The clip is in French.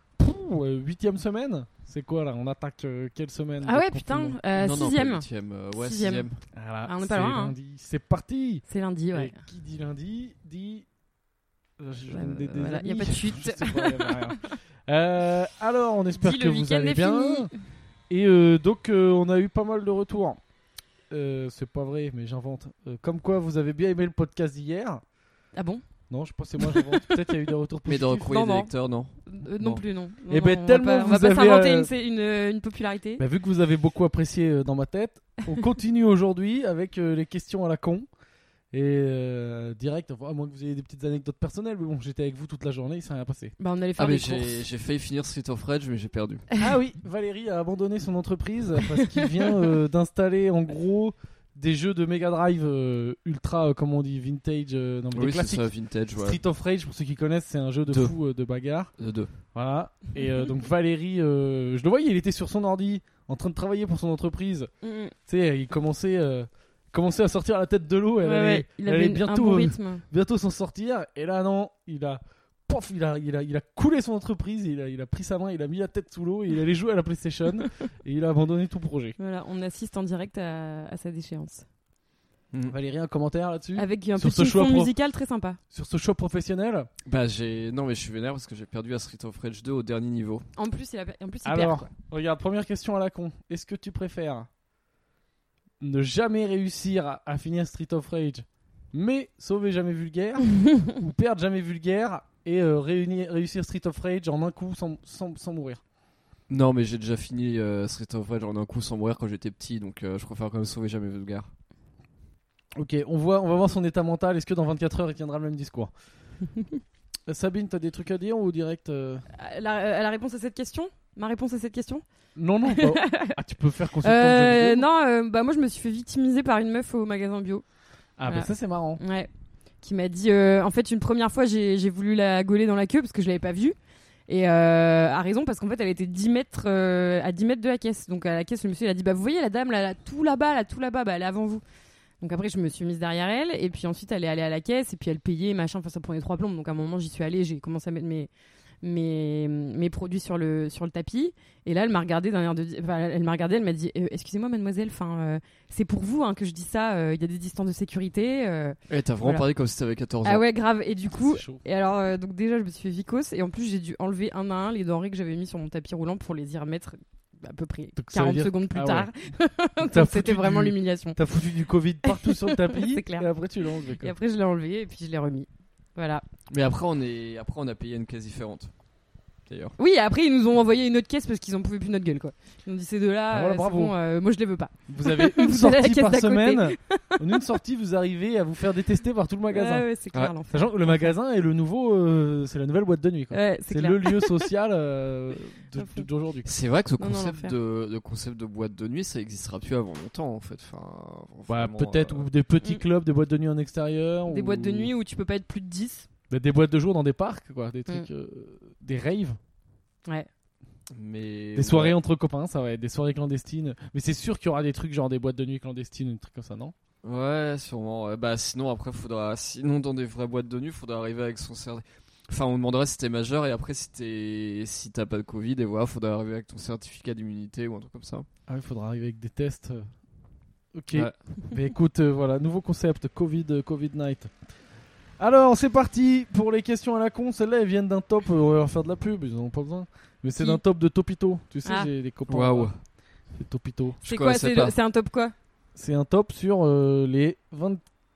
Pouh, euh, huitième semaine C'est quoi là On attaque euh, quelle semaine Ah de ouais, confinement putain, euh, non, non, sixième. pas huitième, euh, ouais, Sixième. sixième. Voilà, Ah, on est pas c'est loin, hein. lundi. C'est parti c'est lundi, ouais. Et qui dit lundi dit. Je- je- Ouais, des- euh, des voilà, y a amis. pas de chute. Je sais pas, y avait rien. Euh, alors, on espère Dis, que le vous week-end allez est bien. fini. Et euh, donc, euh, on a eu pas mal de retours. Euh, c'est pas vrai, mais j'invente. Euh, comme quoi, vous avez bien aimé le podcast d'hier. Ah bon Non, je pense que c'est moi, j'invente. Peut-être qu'il y a eu des retours Mais dans le positifs. courrier Non, des non. lecteurs, non. Euh, Non Bon. plus, non. Non, Eh ben, non, on va tellement pas- on va vous pas avez, s'inventer euh, une- c'est une, euh, une popularité. Bah, vu que vous avez beaucoup apprécié euh, dans ma tête, on continue aujourd'hui avec euh, les questions à la con. Et euh, direct, enfin, à moins que vous ayez des petites anecdotes personnelles, mais bon, j'étais avec vous toute la journée, il s'est rien passé. Bah, on allait faire Ah, mais des courses. j'ai j'ai failli finir Street of Rage, mais j'ai perdu. Ah oui, Valérie a abandonné son entreprise parce qu'il vient euh, d'installer en gros des jeux de Mega Drive euh, ultra, euh, comment on dit, vintage, euh, non, mais des oui, c'est classiques. ça, vintage, ouais. Street of Rage, pour ceux qui connaissent, c'est un jeu de Deux. fou euh, de bagarre. Le deux. Voilà. Et euh, donc Valérie, euh, je le voyais, il était sur son ordi, en train de travailler pour son entreprise. Mm. Tu sais, il commençait, euh, commençait à sortir la tête de l'eau. Elle, Ouais, allait- ouais, il elle avait allait une- un bientôt, bon euh, rythme. bientôt s'en sortir. Et là, non, il a, pof, il a, il a, il a coulé son entreprise. Il a, il a pris sa main, il a mis la tête sous l'eau. et Il allait jouer à la PlayStation et il a abandonné tout projet. Voilà, on assiste en direct à, à sa déchéance. Mm. Valérie, un commentaire là-dessus Avec un Mm. Sur ce petit choix fond pro- musical très sympa. sur ce choix professionnel. Bah, j'ai. Non, mais je suis vénère parce que j'ai perdu à Street of Rage 2 au dernier niveau. En plus, il, a, en plus, il perd. Alors, quoi. regarde, première question à la con. Est-ce que tu préfères ne jamais réussir à, à finir Street of Rage, mais sauver jamais vulgaire, ou perdre jamais vulgaire et euh, réunir- réussir Street of Rage en un coup sans, sans- sans mourir Non, mais j'ai déjà fini euh, Street of Rage en un coup sans mourir quand j'étais petit, donc euh, je préfère quand même sauver jamais Vulgar. Ok, on, voit, on va voir son état mental. Est-ce que dans 24 heures, il tiendra le même discours Euh, Sabine, t'as des trucs à dire ou direct euh Euh, La, euh, la réponse à cette question Ma réponse à cette question Non, non, bah, ah, tu peux faire consultant de jeux Euh, vidéo Non, euh, bah moi, je me suis fait victimiser par une meuf au magasin bio. Ah, bah voilà. ça, c'est marrant. Ouais. Qui m'a dit, euh, en fait, une première fois, j'ai j'ai voulu la gauler dans la queue parce que je l'avais pas vue. Et euh, à raison, parce qu'en fait, elle était 10 mètres, euh, à 10 mètres de la caisse. Donc à la caisse, le monsieur, il a dit, bah vous voyez la dame, là, là, tout là-bas, là, tout là-bas, bah elle est avant vous. Donc après, je me suis mise derrière elle. Et puis ensuite, elle est allée à la caisse et puis elle payait, machin, enfin, ça prenait trois plombes. Donc à un moment, j'y suis allée, j'ai commencé à mettre mes, mes, mes produits sur le, sur le tapis. Et là, elle m'a regardé d'un air de. enfin, elle m'a regardé, elle m'a dit Euh, Excusez-moi, mademoiselle, enfin, euh, c'est pour vous hein, que je dis ça. euh, Il y a des distances de sécurité. euh, Eh, t'as vraiment Voilà. parlé comme si t'avais 14 ans. ah ouais, grave. Et du coup, C'est chaud. et alors, euh, donc déjà, je me suis fait vicos. Et en plus, j'ai dû enlever un à un les denrées que j'avais mis sur mon tapis roulant pour les y remettre à peu près Donc, ça veut 40 dire- secondes plus Ah ouais. tard. Donc, T'as C'était foutu vraiment du- l'humiliation. T'as foutu du Covid partout sur le tapis C'est clair. et après tu l'as enlevé, quoi. Et après, je l'ai enlevé et puis je l'ai remis. Voilà. Mais après, on, est... après, on a payé une caisse différente. D'ailleurs. Oui, et après, ils nous ont envoyé une autre caisse parce qu'ils en pouvaient plus notre gueule, quoi. Ils nous ont dit ces Ah, deux-là, voilà, euh, bravo. c'est bon, euh, moi je les veux pas. Vous avez une Vous allez à la sortie caisse par d'à côté. semaine. En une sortie, vous arrivez à vous faire détester par tout le magasin. Ouais, ouais, c'est clair, Ouais. l'enfer. Sachant que le magasin est le nouveau, euh, c'est la nouvelle boîte de nuit. quoi. Ouais, c'est c'est clair. le lieu social euh, de- À fond. de- d'aujourd'hui. quoi. C'est vrai que le Non, non, concept, l'enfer. de... le concept de boîte de nuit, ça existera plus avant longtemps en fait. Enfin, Voilà, vraiment, Bah, peut-être euh, ou des petits Mm. clubs, des boîtes de nuit en extérieur, Des ou- boîtes de nuit Mm. où tu peux pas être plus de 10. Bah, des boîtes de jour dans des parcs, quoi, des trucs, euh, des raves, Ouais. Mais des soirées entre copains, ça va être des soirées clandestines. Mais c'est sûr qu'il y aura des trucs genre des boîtes de nuit clandestines, des trucs comme ça, non Ouais, sûrement. ouais. Bah sinon après faudra sinon dans des vraies boîtes de nuit, faudra arriver avec son certificat. Enfin, on demanderait si t'es majeur et après si t'es si t'as pas de Covid et voilà, faudra arriver avec ton certificat d'immunité ou un truc comme ça. Ah, il faudra arriver avec des tests. euh. Ok. Ouais. Mais écoute, euh, voilà, nouveau concept, Covid, euh, Covid Night. Alors, c'est parti pour les questions à la con. Celles-là, elles viennent d'un top. euh, On va leur faire de la pub, ils en ont pas besoin. Mais c'est Qui d'un top de Topito. Tu sais, Ah. j'ai des copains. Waouh. là, des Topito. Je C'est quoi connaissais C'est pas. le- c'est un top quoi C'est un top sur euh, les 20